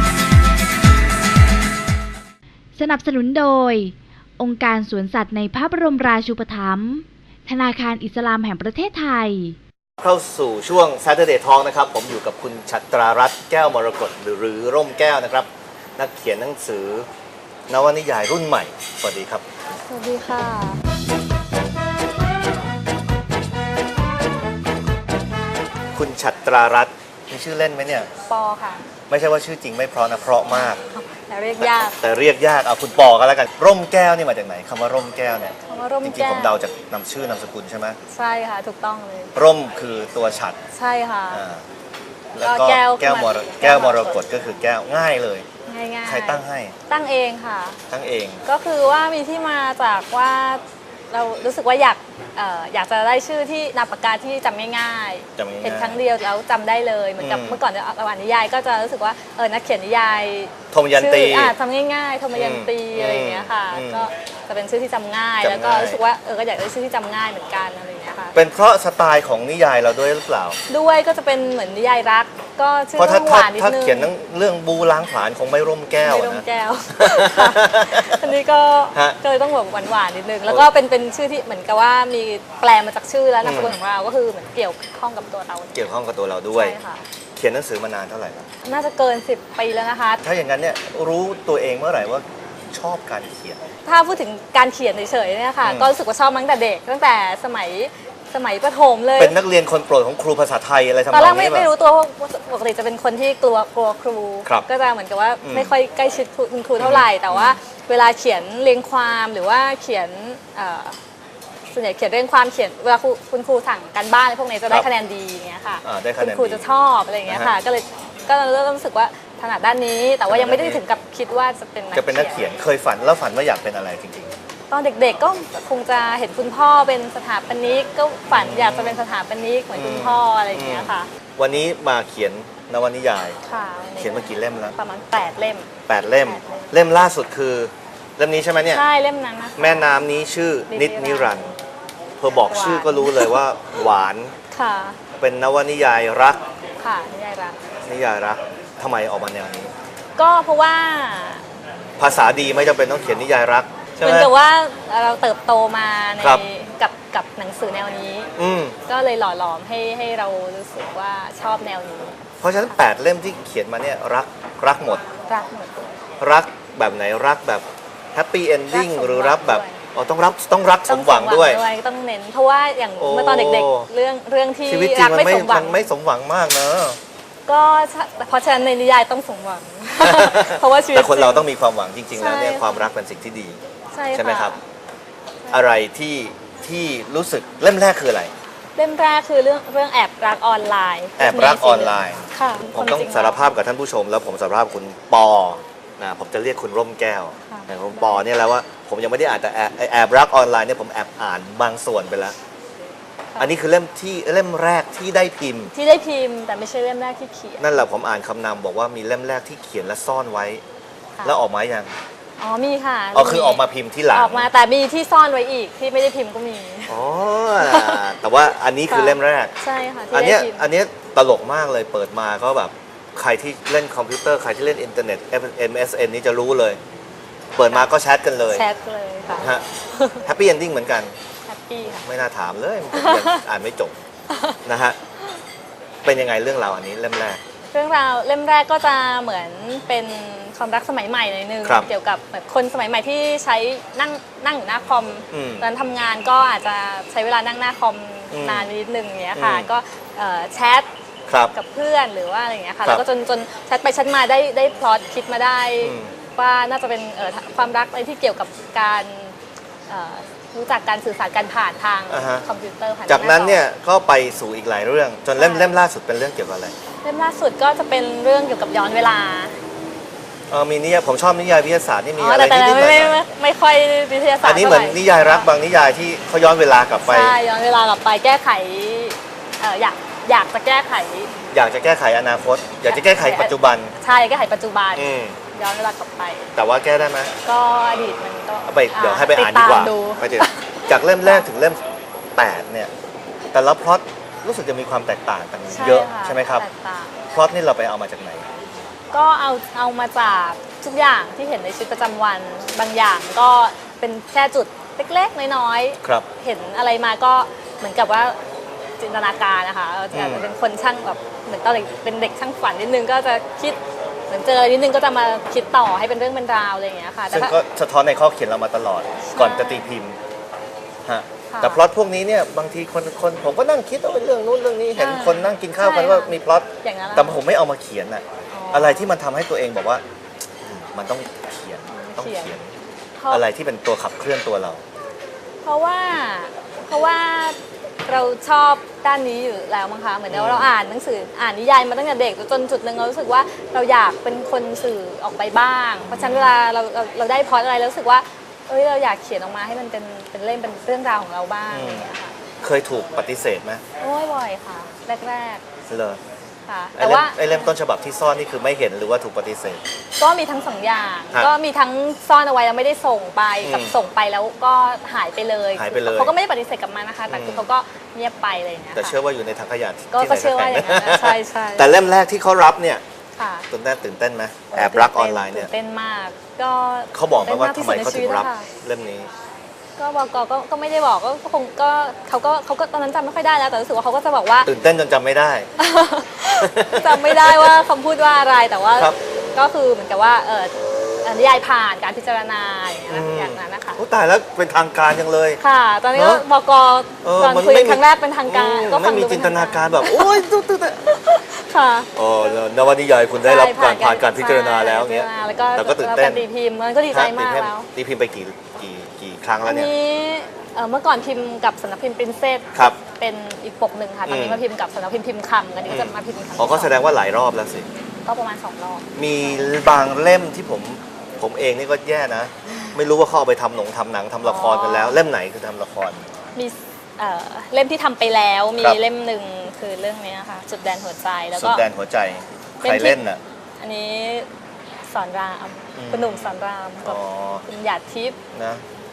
สนับสนุนโดย องค์การสวนสัตว์ในพระบรมราชูปถัมภ์ธนาคารอิสลามแห่งประเทศไทย เข้าสู่ช่วง Saturday Talk นะครับ ผมอยู่กับคุณชัตรารัตน์แก้วมรกตหรือหรือร่มแก้วนะครับ นักเขียนหนังสือนวนิยายรุ่นใหม่ สวัสดีครับ สวัสดีค่ะ คุณชัตรารัตน์มีชื่อเล่นไหมเนี่ย ปอค่ะ ไม่ใช่ว่าชื่อจริงไม่เพราะนะเพราะมาก แต่เรียกยาก แต่เรียกยากเอาคุณปอกันแล้วกัน ร่มแก้วนี่มาจากไหนคำว่าร่มแก้วเนี่ยคำว่าร่มจริงแก้ๆวผมเดาจากนำชื่อนามสกุลใช่ไหมใช่ค่ะ ถูกต้องเลย ร่มคือตัวฉัดใช่ค่ะ อ่าแล้วก็ก็แก้วแก้วมรแก้แก้ววมมรรกกตตก็คือแก้วง่ายเลย ง่ายๆใครตั้งให้ตั้งเองค่ะ ตั้งเองก็คือว่ามีที่มาจากว่า เรารู้สึกว่าอยากเอ่ออยากจะได้ชื่อที่นามปากกาที่จำง่ายจำง่ายๆเห็นครั้งเดียวแล้วจำได้เลยเหมือนกับอืม เมื่อก่อนเนี่ยอ่านนิยาย ก็จะรู้สึกว่าเออนักเขียนนิยายธมยันตี ชื่ออ่าทำง่ายๆธมยันตีอืมอะไรอย่างเงี้ยค่ะ อืมก็จะเป็นชื่อที่จำง่าย จำง่าย แล้วก็รู้สึกว่าเออก็อยากได้ชื่อที่จำง่ายเหมือนกันอะไร อย่างเงี้ยค่ะเป็นเพราะสไตล์ของนิยายเราด้วยหรือเปล่า ด้วยก็จะเป็นเหมือนนิยายรัก ก็ชื่อเพราะถ้าต้องหถ้าวานนิดถ้านึงเขียนเรื่องบูล้างผลาญคงไม่ร่มแก้วไม่ร่มนะ แก้วค่ะอันนี้ก็ฮะก็เลยต้องแบบหวานๆนิดนึงแล้วก็เป็นเป็นชื่อที่เหมือนกับว่ามีแปลมาจากชื่อและนามสกุลของเราก็คือเหมือนเกี่ยวข้องกับตัวเราเกี่ยวข้องกับตัวเราด้วย ใช่ค่ะ เขียนหนังสือมานานเท่าไหร่แล้วน่าจะเกิน 10 ปีแล้วนะคะ ถ้าอย่างนั้นเนี่ยรู้ตัวเองเมื่อไหร่ว่าชอบการเขียน ถ้าพูดถึงการเขียนเฉยๆเนี่ยค่ะ อืมก็รู้สึกว่าชอบมาตั้งแต่เด็ก ตั้งแต่สมัย สมัยประถมเลย เป็นนักเรียนคนโปรดของครูภาษาไทยอะไรทำนตอนอแรงกไม่นี้ไม่ป่ะรู้ตัวว่าปกติจะเป็นคนที่กลัวกลัวครู ครับก็จะเหมือนกับว่าอืมไม่ค่อยใกล้ชิดคุณครูเท่าไหร่ แต่ว่าเวลาเขียนเรียงความหรือว่าเขียนเอ่อส่วนใหญ่เขียนเรียงความเขียนเวลาครูคุณครูสั่งการบ้านอะไรพวกนี้จะได้คะแนนดีอย่างเงี้ยค่ะอ่าได้คะคุณแนนครูดีจะชอบอะไรอย่างเงี้ยค่ะก็เลยก็เริ่มรู้สึกว่าถนัดด้านนี้ แต่ว่ายังไม่ได้ถึงกับคิดว่าจะเป็นจะเป็นนักเขียนเคยฝันแล้วฝันว่าอยากเป็นอะไรจริง ตอนเด็กๆก็คงจะเห็นคุณพ่อเป็นสถาปนิกก็ฝันอยากจะเป็นสถาปนิกเหมือนคุณพ่ออะไรอย่างเงี้ยค่ะๆวันนี้มาเขียนนวนิยาย ค่ะเขียนมากี่เล่มแล้วประมาณ8เล่มแปดเล่ม เล่มล่าสุดคือเล่มนี้ใช่ไหมเนี่ย ใช่เล่มนั้นนะคะ แม่น้ำนี้ชื่อนิดนิรันดร์เธอบอกชื่อก็รู้เลยว่าหวาน ค่ะเป็นนวนิยายรัก ค่ะนิยายรักนิยายรักทำไมออกมาแนวนี้ ก็เพราะว่า ภาษาดีไม่จำเป็นต้องเขียนนิยายรักใช่ เหไหมืมอนกับว่าเราเติบโตมาในครับ กับกับหนังสือแนวนี้ อืม ก็เลยหล่อหลอมให้ให้เรารู้สึกว่าชอบแนวนี้เพราะฉะนั้น 8 เล่มที่เขียนมาเนี่ยรักรักหมด รักหมด รักแบบไหนรักแบบแฮปปี้เอนดิ้งรักสมหวังหรือรักแบบด้วย อ๋อต้องรักต้องรักสมหวังด้วย ต้องเน้น เพราะว่าอย่างโอ้ เมื่อตอนเด็กๆ เรื่องเรื่องที่ชีวิตจริรังกมันไม่ไม่สมหวัมังนไม่สมหวังมากเนอะก็ใช่เพราะฉะนั้นในนิยายต้องสมหวัง เพราะว่าชีวิตแต่คนเราจงต้องมีความหวังจริง ๆ แล้วเนี่ยใช่ ความรักเป็นสิ่งที่ดี ใช่ใช่ไหมะครับ อะไรที่ที่รู้สึกเล่มแรกคืออะไร เล่มแรกคือเรื่องเรื่องแอบรักออนไลน์แอบรักออนไลน์ ค่ะผมต้องควจงสารภาพกับท่านผู้ชม แล้วผมสารภาพคุณปอนะผมจะเรียกคุณร่มแก้วค่ะ แต่คุณปอเนี่ยแล้วว่าผมยังไม่ได้อ่านแต่แอบแอบรักออนไลน์เนี่ยผมแอบอ่านบางส่วนไปแล้ว อันนี้คือเล่มที่เล่มแรกที่ได้พิมพ์ ที่ได้พิมพ์แต่ไม่ใช่เล่มแรกที่เขียนนั่นแหละผมอ่านคำนำบอกว่ามีเล่มแรกที่เขียนและซ่อนไว้ ค่ะแล้วออกมายัง อ๋อมีค่ะอ๋อคือออกมาพิมพ์ที่หลังออกมาแต่มีที่ซ่อนไว้อีกที่ไม่ได้พิมพ์ก็มี อ๋อ แต่ว่าอันนี้คือเล่มแรก ใช่ค่ะที่อันได้เนี้ยพิมพ์อันเนี้ยตลกมากเลยเปิดมาก็แบบใครที่เล่นคอมพิวเตอร์ใครที่เล่นอินเทอร์เน็ต MSN นี่จะรู้เลย เปิดมาก็แชทกันเลย แชทเลยค่ะฮะแฮปปี้เอนดิ้งเหมือนกันแฮปปี้ค่ะไม่น่าถามเลยผมยังอ่านไม่จบนะฮะเป็นยังไงเรื่องราวอันนี้เล่มแรก เรื่องราวเล่มแรกก็จะเหมือนเป็น ความรักสมัยใหม่หน่อยนึงครับเกี่ยวกับแบบคนสมัยใหม่ที่ใช้นั่งนั่งอยู่หน้าคอมอืมตอนทำงานก็อาจจะใช้เวลานั่งหน้าคอมอืมนานนิดนึงอย่างเงี้ยค่ะ อืม ก็เอ่อแชท ครับ กับเพื่อนหรือว่าอะไรอย่างเงี้ยครัค่ะบแล้วก็จนจนแชทไปแชทมาได้ได้พลอตคิดมาได้ อืมว่าน่าจะเป็นเอ่อความรักอะไรที่เกี่ยวกับการเอ่อรู้จักการสื่อสารกันผ่านทางอ่าฮะ คอมพิวเตอร์ผ่านจากนั้นหจอเนี่ยก็ไปสู่อีกหลายเรื่อง จนเล่มใช่เล่มล่าสุดเป็นเรื่องเกี่ยวกับอะไร เล่มล่าสุดก็จะเป็นเรื่องเกี่ยวกับย้อนเวลา เออมีนิยายผมชอบนิยายวิทยาศาสตร์นี่มีอ๋ออะไรแต่แต่นิดๆหไม่น่ไม่อยไม่ไม่ค่อยวิทยาๆศาสตอัร์นนี้เหมือนท่าไนิยายรักบางนิยายที่เขาย้อนเวลากลับไป ใช่ย้อนเวลากลับไปแก้ไขเอ่ออยากอยากจะแก้ไข อยากจะแก้ไขอนาคต อยากจะแก้ไขปัจจุบัน ใช่แก้ไขปัจจุบันอืมย้อนเวลากลับไป แต่ว่าแก้ได้ไหมก็อดีตมันก็เอาไปเดี๋ยวให้ไปอ่านดีกว่าติตมดูไปเดี๋ยวจากเล่มแรกถึงเล่มแปดเนี่ย แต่ละพล็อตรู้สึกจะมีความแตกต่างกันใช่เยอะค่ะใช่ไหมครับ แตกต่าง พล็อตนี่เราไปเอามาจากไหน ก็เอาเอามาจากทุกอย่างที่เห็นในชีวิตประจำวัน บางอย่างก็เป็นแค่จุดเล็กๆน้อยครับๆเห็นอะไรมาก็เหมือนกับว่าจินตนาการนะคะเอออืมจะเป็นคนช่างแบบเหมือนตอนเด็กเป็นเด็กช่างฝันนิดนึงก็จะคิดเหมือนเจออะไรนิดนึงก็จะมาคิดต่อให้เป็นเรื่องเป็นราวอะไรอย่างเงี้ยค่ะแต่ซึ่งถ้า ก็สะท้อนในข้อเขียนเรามาตลอด ก่อนจะตีพิมพ์ฮะค่ะแต่พล็อตพวกนี้เนี่ยบางทีคนคนผมก็นั่งคิดว่าเป็นเรื่องนู้นเรื่องนี้เห็นใช่คนนั่งกินข้าวกันใช่ว่าค่ะ มีพล็อตอย่างนั้นแหละแต่ผมไม่เอามาเขียนอะ อ๋อออะไรที่มันทำให้ตัวเองบอกว่าอืมมันต้องเขียนต้องเขียนเขียน เพราะอะไรที่เป็นตัวขับเคลื่อนตัวเรา เพราะว่าเพราะว่าเราชอบด้านนี้อยู่แล้วมั้งคะเหมือนอืม เราอ่านหนังสืออ่านนิยายมาตั้งแต่เด็กจนจุดหนึ่งเรารู้สึกว่าเราอยากเป็นคนสื่อออกไปบ้าง เพราะฉะนั้นเวลาเราเราเราได้พล็อตอะไรเรารู้สึกว่าเอ้ยเราอยากเขียนออกมาให้มันเป็นเป็นเล่มเป็นเรื่องราวของเราบ้างอะไรอย่างเงี้ยค่ะเคยถูกปฏิเสธไหมโอ้ยบ่อยค่ะ แรกเลยๆ ค่ะไอ้แต่เล่มว่า ไอ้เล่มต้นฉบับที่ซ่อนนี่คือไม่เห็นหรือว่าถูกปฏิเสธ ก็มีทั้งสองอย่างฮะก็มีทั้งซ่อนเอาไว้แล้วไม่ได้ส่งไปกับอืมส่งไปแล้วก็หายไปเลยหายไปเลยเขาก็ไม่ได้ปฏิเสธกลับมานะคะ แต่คือมเขาก็เงียบไปอะไรอย่างเงี้ยแต่ค่ะเชื่อว่าอยู่ในถังขยะที่ก็ที่ไหนก็เชื่อว่าอย่างนั้นแข็นะใช่ใช่ แต่เล่มแรกที่เขารับเนี่ยค่ะตื่นเต้นตื่นเต้นไหมแอบรักออนไลน์เนี่ยตื่เต้นมากก็เขาบอกไหมว่าทำไมตื่นต้นกเขาที่ถึสุดงในชีวิตรับแล้วค่ะเล่มนี้ ก็บอกก็ก็ก็ไม่ได้บอกก็ก็คงก็เขาก็เขาก็ตอนนั้นจำไม่ค่อยได้แล้วแต่รู้สึกว่าเขาก็จะบอกว่า ตื่นเต้นจนจำไม่ได้ จำไม่ได้ว่าคำพูดว่าอะไรแต่ว่าครับ ก็คือเหมือนกับว่าเออนิยายผ่านการพิจารณาอย่างนั้นอืมอย่างนั้นนะคะ โอ้ตายแล้วเป็นทางการจังเลย ค่ะ ตอนนี้ก็เนอะบกเออตอนมันคุยไม่มี ครั้งแรกเป็นทางการ อืมก็ฟัไม่งมีดูจิเป็นตนาการแบบ โอ้ยตุ๊ดตุ๊ดตุ๊ดค่ะโอ้แล้วนวนิยายคุณได้รับการผ่านการพิจารณาแล้วใช่เงี้ยแล้วก็แต่ก็ตื่นเต้นรับการตีพิมพ์มันก็ดีใจมากฮะแล้ว ตีพิมพ์ไปกี่กี่ กี่ครั้งอัแล้วนเนี่ย นี้เอ่อเมื่อก่อนพิมพ์กับสำนักพิมพ์ปรินเซสครับ เป็นอีกปกหนึ่งค่ะ ตอนนี้อืมมาพิมพ์กับสำนักพิมพ์พิมพ์คำกันนี้ก็จะมาพิมพ์ครั้งที่อ๋อก็แสดงองว่าหลายรอบแล้วสิ ก็ประมาณสองรอบ มีบางเล่มที่ผมผมเองนี่ก็แย่นะ ไม่รู้ว่าเขาเอาไปทำหนงทำหนังทำละครกันแล้ว เล่มไหนคือทำละคร มีเอ่อเล่มที่ทำไปแล้ว มีครับ เล่มหนึ่งคือเรื่องนี้ค่ะจุดแดนหัวใจแล้วสุก็ดแดนหัวใจ ใครเล่มที่ เล่นน่ะ อันนี้สอนรามอืม คุณหนุ่มสอนรามกับอ๋อคุณหยาดทิพย์นะ